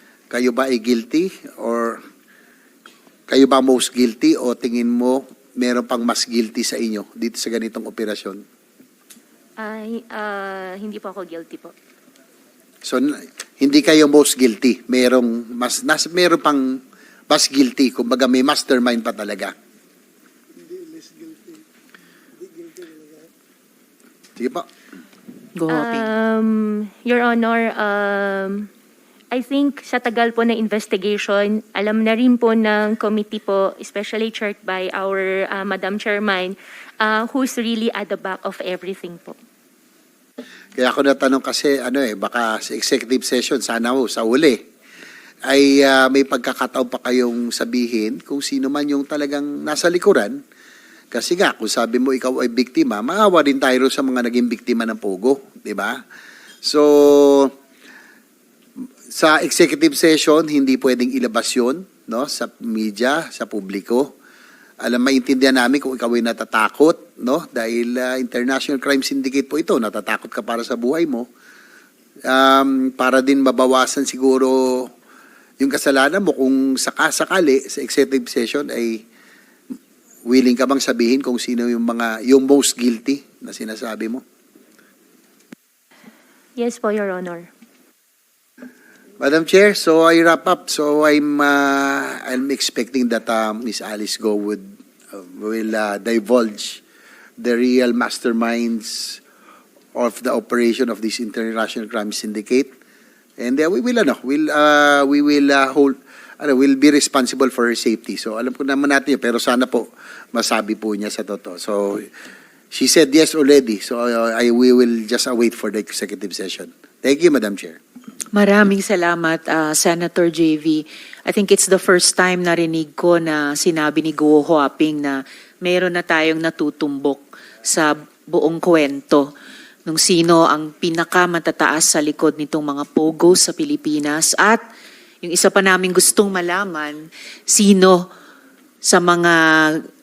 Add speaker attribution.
Speaker 1: kayo ba ay guilty or kayo ba most guilty o tingin mo meron pang mas guilty sa inyo dito sa ganitong operasyon?
Speaker 2: Ay, ah, hindi po ako guilty po.
Speaker 1: So, hindi kayo most guilty. Merong mas, nas, meron pang mas guilty. Kumbaga may mastermind pa talaga. Sige po.
Speaker 3: Go, Hopi.
Speaker 2: Um, Your Honor, um, I think sa tagal po na investigation, alam na rin po ng committee po, especially chaired by our uh, Madam Chairman, uh, who's really at the back of everything po.
Speaker 1: Kaya ako natanong kasi, ano eh, baka sa executive session, sana ho, sa uli, ay ah, may pagkakataon pa kayong sabihin kung sino man yung talagang nasa likuran. Kasi nga, kung sabi mo ikaw ay biktima, maawa din tayo sa mga naging biktima ng Pogo, di ba? So, sa executive session, hindi pwedeng ilabas yun, no, sa media, sa publiko. Alam, maintindihan namin kung ikaw ay natatakot, no? Dahil ah, International Crime Syndicate po ito, natatakot ka para sa buhay mo. Um, para din mabawasan siguro yung kasalanan mo kung sakasakali sa executive session ay willing ka bang sabihin kung sino yung mga yung most guilty na sinasabi mo?
Speaker 2: Yes po, Your Honor.
Speaker 1: Madam Chair, so I wrap up. So I'm uh, I'm expecting that uh, Miss Alice Go would uh, will uh, divulge the real masterminds of the operation of this international crime syndicate, and uh, we will ano, will uh, we will uh, hold ano, will be responsible for her safety. So alam ko naman natin yun, pero sana po masabi po niya sa totoo. So she said yes already. So uh, I we will just await for the executive session. Thank you, Madam Chair.
Speaker 3: Maraming salamat, ah, Senator JV. I think it's the first time narinig ko na sinabi ni Guo Huaping na mayroon na tayong natutumbok sa buong kwento nung sino ang pinakamatataas sa likod nitong mga pogo sa Pilipinas at yung isa pa namin gustong malaman, sino sa mga